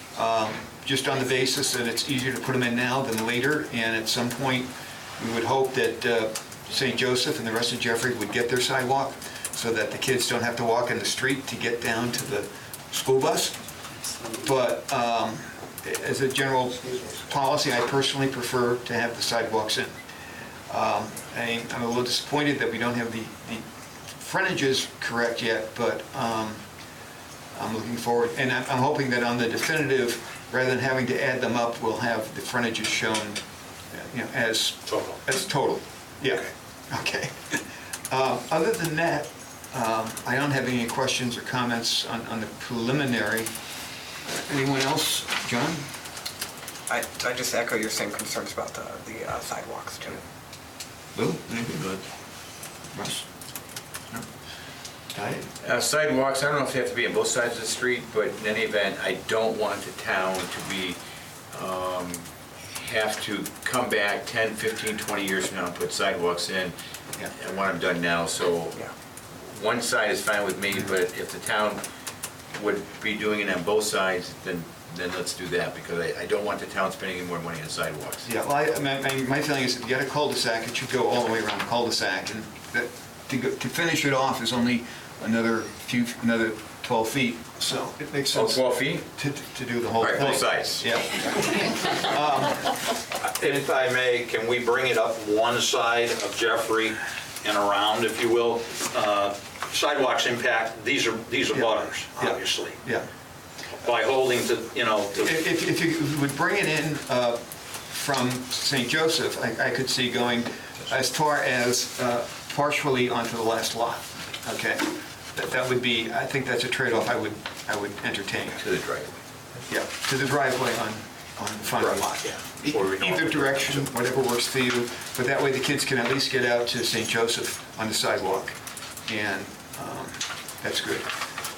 um, just on the basis that it's easier to put them in now than later, and at some point, we would hope that uh, St. Joseph and the rest of Jeffrey would get their sidewalk, so that the kids don't have to walk in the street to get down to the school bus. But um, as a general policy, I personally prefer to have the sidewalks in. Um, I- I'm a little disappointed that we don't have the the frontages correct yet, but um, I'm looking forward, and I'm I'm hoping that on the definitive, rather than having to add them up, we'll have the frontages shown, you know, as... Total. As total, yeah, okay. Um, Other than that, um, I don't have any questions or comments on on the preliminary. Anyone else? John? I, I just echo your same concerns about the, the uh, sidewalks too. Lou? Anything good? Russ? No? Diane? Uh, Sidewalks, I don't know if they have to be on both sides of the street, but in any event, I don't want the town to be, um, have to come back 10, 15, 20 years from now and put sidewalks in. Yeah. I want them done now, so Yeah. one side is fine with me, but if the town would be doing it on both sides, then, then let's do that, because I, I don't want the town spending any more money on sidewalks. Yeah, well, I- my, my- my feeling is if you got a cul-de-sac, it should go all the way around the cul-de-sac, and that, to, go- to finish it off is only another few, another 12 feet, so it makes Oh, sense 12 feet? to, to do the whole All thing. right, both sides. Yeah, If I may, can we bring it up one side of Jeffrey and around, if you will? Uh, Sidewalks impact, these are, these are Yeah. butters, Yeah. obviously. yeah. By holding to, you know, to, If, if you would bring it in uh, from St. Joseph, I, I could see going as far as uh, partially onto the last lot, okay? That, that would be, I think that's a trade-off I would, I would entertain. To the driveway. Yeah, to the driveway on, on the front of the lot. Right, E- yeah. Or we know- Either direction, whatever works for you, but that way the kids can at least get out to St. Joseph on the sidewalk, and um, that's good.